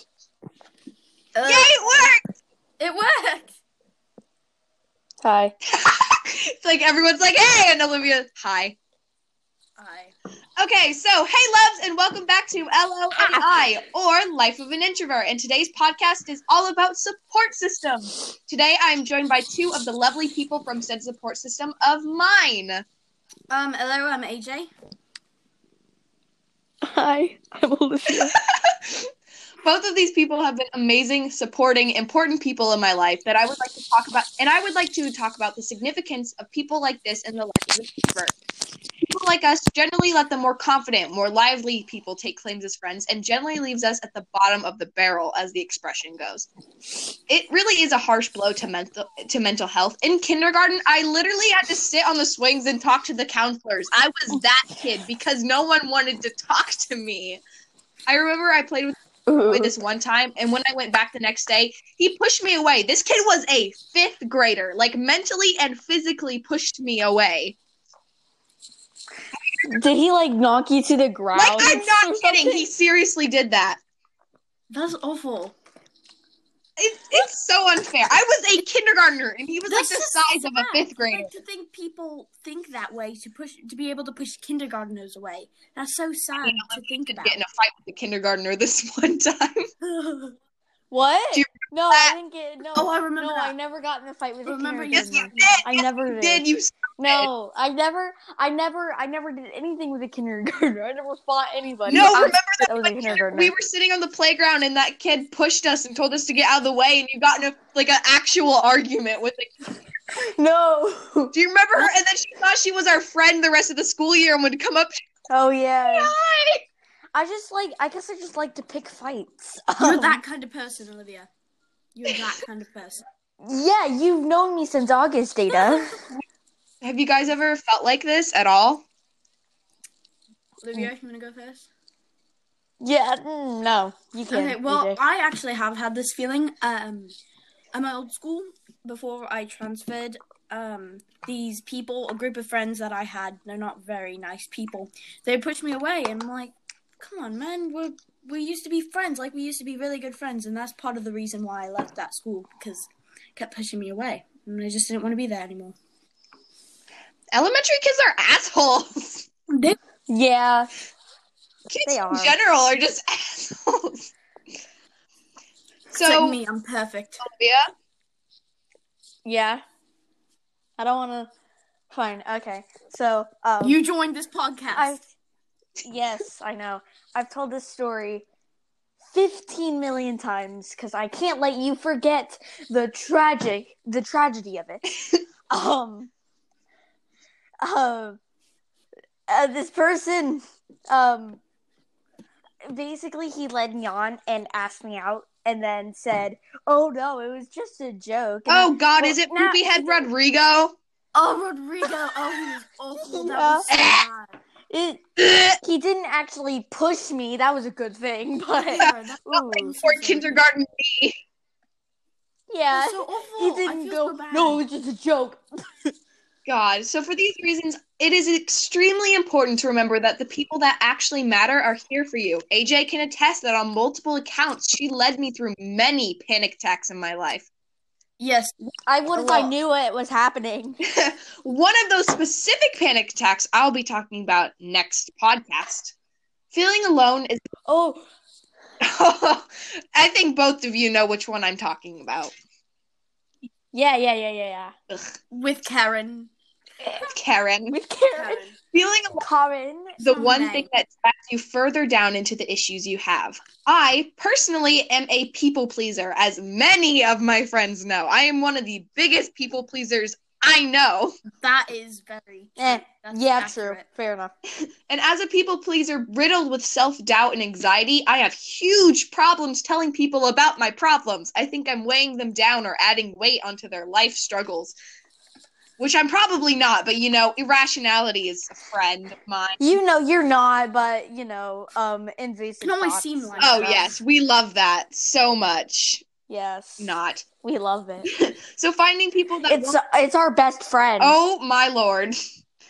Uh, Yay, it worked! It worked. Hi. It's like everyone's like, hey, and Olivia, hi. Hi. Okay, so hey, loves, and welcome back to LONI or Life of an Introvert. And today's podcast is all about support systems. Today, I am joined by two of the lovely people from said support system of mine. Um. Hello. I'm AJ. Hi. I'm Olivia. Both of these people have been amazing, supporting, important people in my life that I would like to talk about, and I would like to talk about the significance of people like this in the life of an introvert. People like us generally let the more confident, more lively people take claims as friends, and generally leaves us at the bottom of the barrel, as the expression goes. It really is a harsh blow to mental to mental health. In kindergarten, I literally had to sit on the swings and talk to the counselors. I was that kid because no one wanted to talk to me. I remember I played with away this one time, and when I went back the next day, he pushed me away. This kid was a fifth grader, like mentally and physically pushed me away. Did he like knock you to the ground? Like I'm or not kidding, something? he seriously did that. That's awful. It, it's so unfair. I was a kindergartner, and he was That's like the just size of a sad. fifth I grader. like to think people think that way to push to be able to push kindergartners away. That's so sad to think Could about. get in a fight with the kindergartner this one time. What? Do you no, that? I didn't get. No, Oh, I remember No, that. I never got in a fight with a Remember you kindergartner. Yes, you I never did. Did you? No, I never, I never, I never did anything with a kindergartner. I never fought anybody. No, I was, remember that was a kindergartner. we were sitting on the playground, and that kid pushed us and told us to get out of the way, and you got in a, like an actual argument with the No. Do you remember her? And then she thought she was our friend the rest of the school year and would come up. Oh yeah. Hi. I just like. I guess I just like to pick fights. You're Um, that kind of person, Olivia. You're that kind of person. Um, Yeah, you've known me since August, Data. Have you guys ever felt like this at all? Olivia, you want to go first? yeah. mm, No, you can't. Okay, well, AJ. I actually have had this feeling. Um, at my old school, before I transferred, um, these people, a group of friends that I had, they're not very nice people. They pushed me away, and I'm like, "Come on, man, we're we used to be friends. Like we used to be really good friends, and that's part of the reason why I left that school because it kept pushing me away, and I just didn't want to be there anymore." Elementary kids are assholes. They yeah. Kids They are. in general are just assholes. So, like me, I'm perfect. Olivia, Yeah. I don't want to. Fine. Okay. So, um, You joined this podcast. I. Yes, I know. I've told this story 15 million times because I can't let you forget the tragic, the tragedy of it. um. Um. Uh, this person, um, basically he led me on and asked me out, and then said, "Oh no, it was just a joke." And I oh God, well, is it now- Poopy Head Rodrigo? oh, Rodrigo. Oh, he was awful. That Yeah. was so bad. It, Ugh. he didn't actually push me. That was a good thing, but Yeah, that- ooh, Poor kindergarten. yeah, That's so awful. he I didn't feel go. so bad. no, it was just a joke. God. So, for these reasons, it is extremely important to remember that the people that actually matter are here for you. AJ can attest that on multiple accounts, she led me through many panic attacks in my life. Yes. I would if Well- I knew it was happening. One of those specific panic attacks I'll be talking about next podcast. Feeling alone is. Oh, I think both of you know which one I'm talking about. yeah, yeah, yeah, yeah, yeah. With Karen. Karen. With Karen, Karen. Feeling alone. Karen. is The So one nice. thing that drags you further down into the issues you have. I personally am a people pleaser, as many of my friends know. I am one of the biggest people pleasers I know. That is very. Eh, true. That's yeah, accurate. true. Fair enough. And as a people pleaser riddled with self doubt and anxiety, I have huge problems telling people about my problems. I think I'm weighing them down or adding weight onto their life struggles, which I'm probably not, but you know, irrationality is a friend of mine. You know you're not, but you know, um, invasive. Can always thoughts. seem like Oh, Um, yes, we love that so much. yes. Not. we love it. So finding people that It's it's our best friend. Oh my lord.